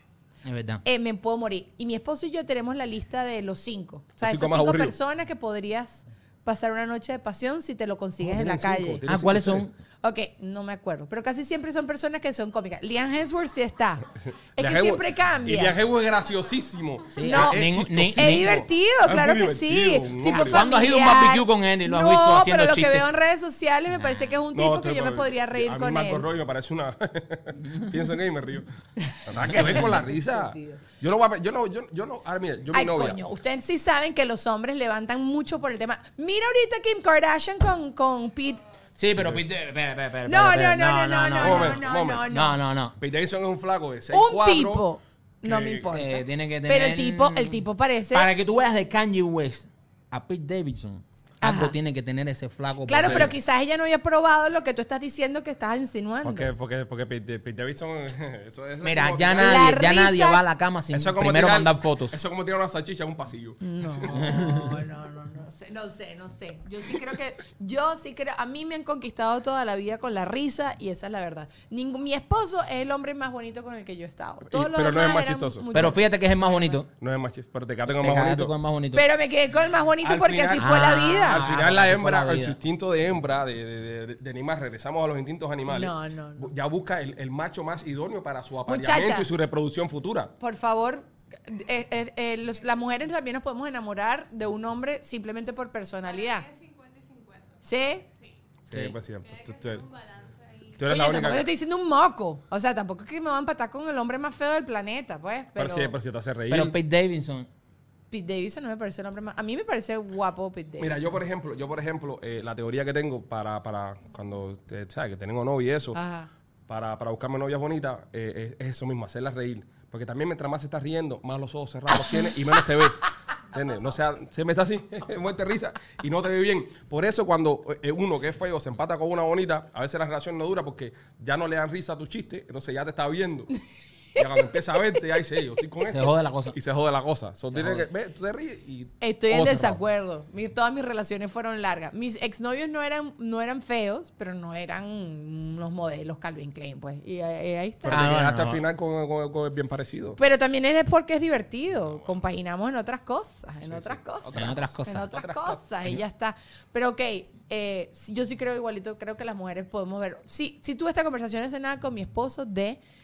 Es verdad. eh, me puedo morir. Y mi esposo y yo tenemos la lista de los cinco. O sea, Los cinco esas más cinco aburridos. personas que podrías pasar una noche de pasión si te lo consigues Oh, en la tienen cinco, calle. tienen Ah, ¿cuáles cinco son? Ok, no me acuerdo. Pero casi siempre son personas que son cómicas. Liam Hemsworth sí está. Es Liam que Hemsworth- siempre Y Liam cambia. Hemsworth es graciosísimo. Sí, ah, No. es, ni- ni- chistosísimo. Es divertido, Ah, Es muy claro que sí. divertido, un Tipo hombre. ¿Cuándo has ido a un familiar. barbecue con él y lo has no, visto haciendo pero lo que chistes? veo en redes sociales me parece que es un No, tipo estoy- que yo me podría reír a mí con Margot él. Robbie me parece una. Pienso en él y me río. Nada que ver con la risa. Yo no voy a. pe- Yo no. Yo, yo no. Ahora, mira, yo mi Ay, novia. coño, ustedes sí saben que los hombres levantan mucho por el tema. Mira ahorita Kim Kardashian con, con Pete. Sí, pero Pete. espera, espera, espera, No, no, espera, no, no, no, no, no, no, momento, no, momento. No, no, no. Pete Davidson es un flaco de 6'4". Un tipo. No me que- importa. Eh, tiene que Pero el tener- tipo, el tipo parece. Para que tú veas de Kanye West a Pete Davidson, algo Ajá. tiene que tener ese flaco. Claro, para pero ser- quizás ella no había probado lo que tú estás diciendo que estás insinuando. Porque, porque, porque Pete, Pete Davidson. Eso es. Mira, como- ya La nadie, ya risa- nadie va a la cama sin eso es como primero tirar- mandar fotos. Eso es como tirar una salchicha en un pasillo. No, no, no, no sé, no sé, no sé. Yo sí creo que, yo sí creo, a mí me han conquistado toda la vida con la risa y esa es la verdad. Ningún, mi esposo es el hombre más bonito con el que yo he estado. Todos Y- los pero no es demás más eran chistoso. mucho- Pero fíjate que es el más bonito. No es machista, pero te quedaste Te con el más cagaste bonito. con el más bonito. Pero me quedé con el más bonito Al porque final- así fue la Ah, vida. Al Ah, final porque la fue hembra, la el vida. su instinto de hembra, de, de, de- de animal, regresamos a los instintos animales. No, no, no. Ya busca el, el macho más idóneo para su Muchacha. apareamiento y su reproducción futura. Por favor, eh, eh, eh, los- las mujeres también nos podemos enamorar de un hombre simplemente por personalidad. 50 y 50. ¿Sí? Sí, Sí. pues siempre. Tú, tú eres, Balance ahí. tú eres Oye, la tampoco te única. estoy que- diciendo un moco. O sea, tampoco es que me va a empatar con el hombre más feo del planeta, pues. Pero, Pero, sí, pero si te hace reír. Pero Pete Davidson. Pete Davidson no me parece el hombre más. A mí me parece guapo Pete Davidson. Mira, yo por ejemplo, yo por ejemplo, eh, la teoría que tengo para, para cuando te- sabes que tengo novia y eso, Ajá. para, para buscarme novias bonitas, eh, es, es eso mismo, hacerlas reír. Porque también mientras más se está riendo, más los ojos cerrados tiene y menos te ve. ¿Entiendes? No sea, se me está así, muerte de risa y no te ve bien. Por eso cuando eh, uno que es feo se empata con una bonita, a veces la relación no dura porque ya no le dan risa a tu chiste, entonces ya te está viendo. Ya cuando empieza a verte, ya dice, "Ey, yo estoy con Se esto. jode la cosa. Y se jode la cosa. So, tiene jode. que, ve, tú te ríes y... Estoy en ojos cerrados. desacuerdo. Mi- todas mis relaciones fueron largas. Mis exnovios no eran, no eran feos, pero no eran los modelos Calvin Klein, pues. Y ahí, ahí está. Pero Ah, te bueno, llegaste no. al final con, con- con el bien parecido. Pero también es porque es divertido. Compaginamos en otras cosas, en otras cosas. En otras cosas. En otras cosas. Y ya está. Pero ok, eh, sí, yo sí creo igualito, creo que las mujeres podemos ver. Si, si tuve esta conversación en nada con mi esposo de